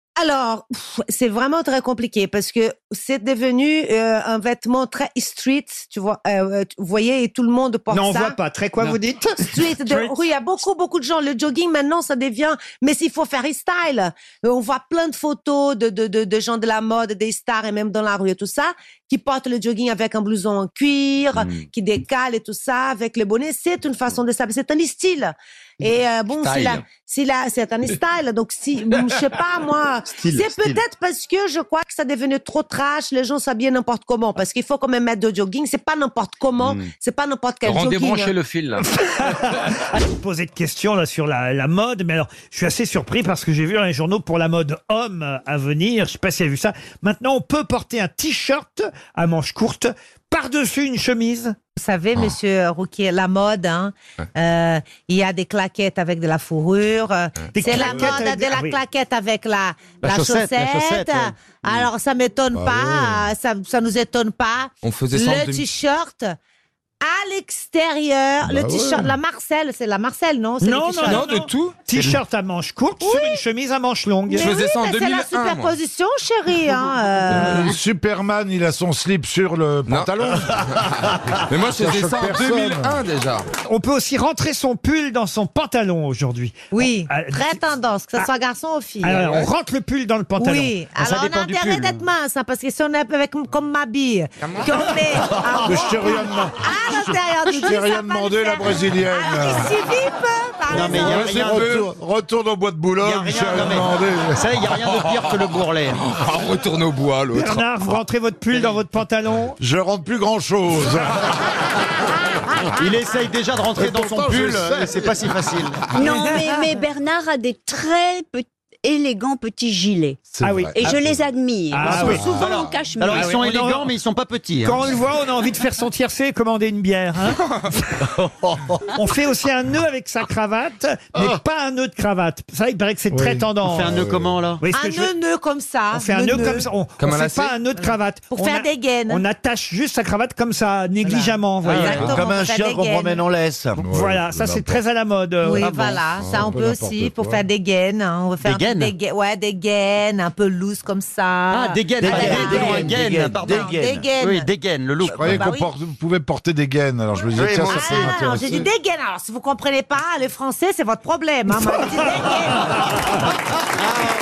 Alors, pff, c'est vraiment très compliqué parce que c'est devenu euh, un vêtement très street, tu vois. euh, tu- vous voyez, et tout le monde porte Non, on ça. voit pas. Très quoi Non. vous dites Street, de Street. rue, il y a beaucoup, beaucoup de gens. Le jogging, maintenant, ça devient, mais s'il faut faire style. On voit plein de photos de, de, de, de gens de la mode, des stars et même dans la rue et tout ça, qui portent le jogging avec un blouson en Mm. cuir, Mmh. qui décale et tout ça, avec le bonnet. C'est une façon de s'habiller. C'est un style. Et euh, bon, Mm. Style. c'est la- c'est la- c'est un style. Donc, si, je sais pas, moi, Style, c'est style. peut-être parce que je crois que ça devenu trop trash. Les gens s'habillent n'importe comment. Parce qu'il faut quand même mettre de jogging. C'est pas n'importe comment. Mm. C'est pas n'importe quel jogging. hein. Rendez-moi le fil. là. poser de questions là sur la, la mode, mais alors je suis assez surpris parce que j'ai vu dans les journaux pour la mode homme euh, à venir. Je sais pas si vous avez vu ça. Maintenant, on peut porter un t-shirt à manches courtes par-dessus une chemise. Vous Ah. savez, monsieur Rouquier, la mode, hein, euh, il y a des claquettes avec de la fourrure. euh, Des C'est la claquettes mode avec de- de la ah oui. claquette avec la, La chaussette, la chaussette, ouais. Mm. Alors, ça m'étonne pas, euh, ça, ça nous étonne pas. On faisait ça en Le Bah deux- t-shirt à l'extérieur, le Bah t-shirt, ouais. la Marcel, c'est la Marcel, Ah non C'est Non, le t-shirt. non. Non, de tout. T-shirt à manches courtes sur une chemise à manches longues. Mais Je faisais oui, ça en mais c'est la 2001, moi. superposition, chérie. Hein, euh. Euh, Superman, il a son slip sur le Non. pantalon. Mais moi, je faisais choque ça en personne. 2001 déjà. On peut aussi rentrer son pull dans son pantalon aujourd'hui. Oui, Ah, très tendance, que ce soit garçon ou fille. Alors, on rentre le pull dans le pantalon. Ah Oui, Ah, ça alors on a dépend du intérêt pull. d'être mince, hein, parce que si on est avec, comme ma bille, qu'on est à, Ah, Mais je t'ai Ah, rien demandé. à l'intérieur du Je pull, t'ai ça rien va demandé, le la faire. Ah, brésilienne. Alors ici, VIP, par Non, mais il y a- exemple. Vas-y, il y a un retourne, retourne au bois de Y a Boulogne, je t'ai rien, rien non, mais- demandé. Ça, il n'y a rien de pire que le bourrelet. Ah, on retourne au bois, l'autre. Bernard, vous rentrez votre pull dans votre pantalon. Je rentre plus grand chose. Il essaye déjà de rentrer Et dans son pourtant, je pull, sais. et c'est pas si facile. Non, mais, mais Bernard a des très pe- élégants petits gilets. Ah oui. Et je les admire. Ah ils sont oui. souvent Alors- en cachemire. Ah Alors, ils sont oui, on en- élégants, mais ils sont pas petits. hein. Quand on le voit, on a envie de faire son tiercé et commander une bière. hein. on fait aussi un nœud avec sa cravate, mais pas un nœud de cravate. Ça, il paraît que c'est très Oh. On tendance. fait un nœud comment, là Vous voyez ce que Un je veux- nœud, nœud comme ça. On fait un nœud comme ça. On Comme ne un fait lacet. pas un nœud de cravate. Pour On faire a- des gaines. On attache juste sa cravate comme ça, négligemment. vous voyez. Exactement, Comme un ça chien qu'on dégaine. promène en laisse. Voilà, ça c'est très à la mode. euh, Oui, Ah bon voilà, ça on peut aussi pour faire des gaines. hein, on va faire Des un peu gaines gai- ouais, des gaines, un peu loose comme ça. Ah, dégaine, Ah, pardon, des dégaine, gaines. dégaine, pardon. Des gaines. Oui, dégaine, le look. Je croyais Bah qu'on oui. porte- pouvait porter des gaines, alors je me disais, Oui, tiens, moi ça aussi. peut Ah, alors, j'ai m'intéresser. dit des gaines. Alors, si vous comprenez pas, le français, c'est votre problème. hein, moi, j'ai dit des gaines.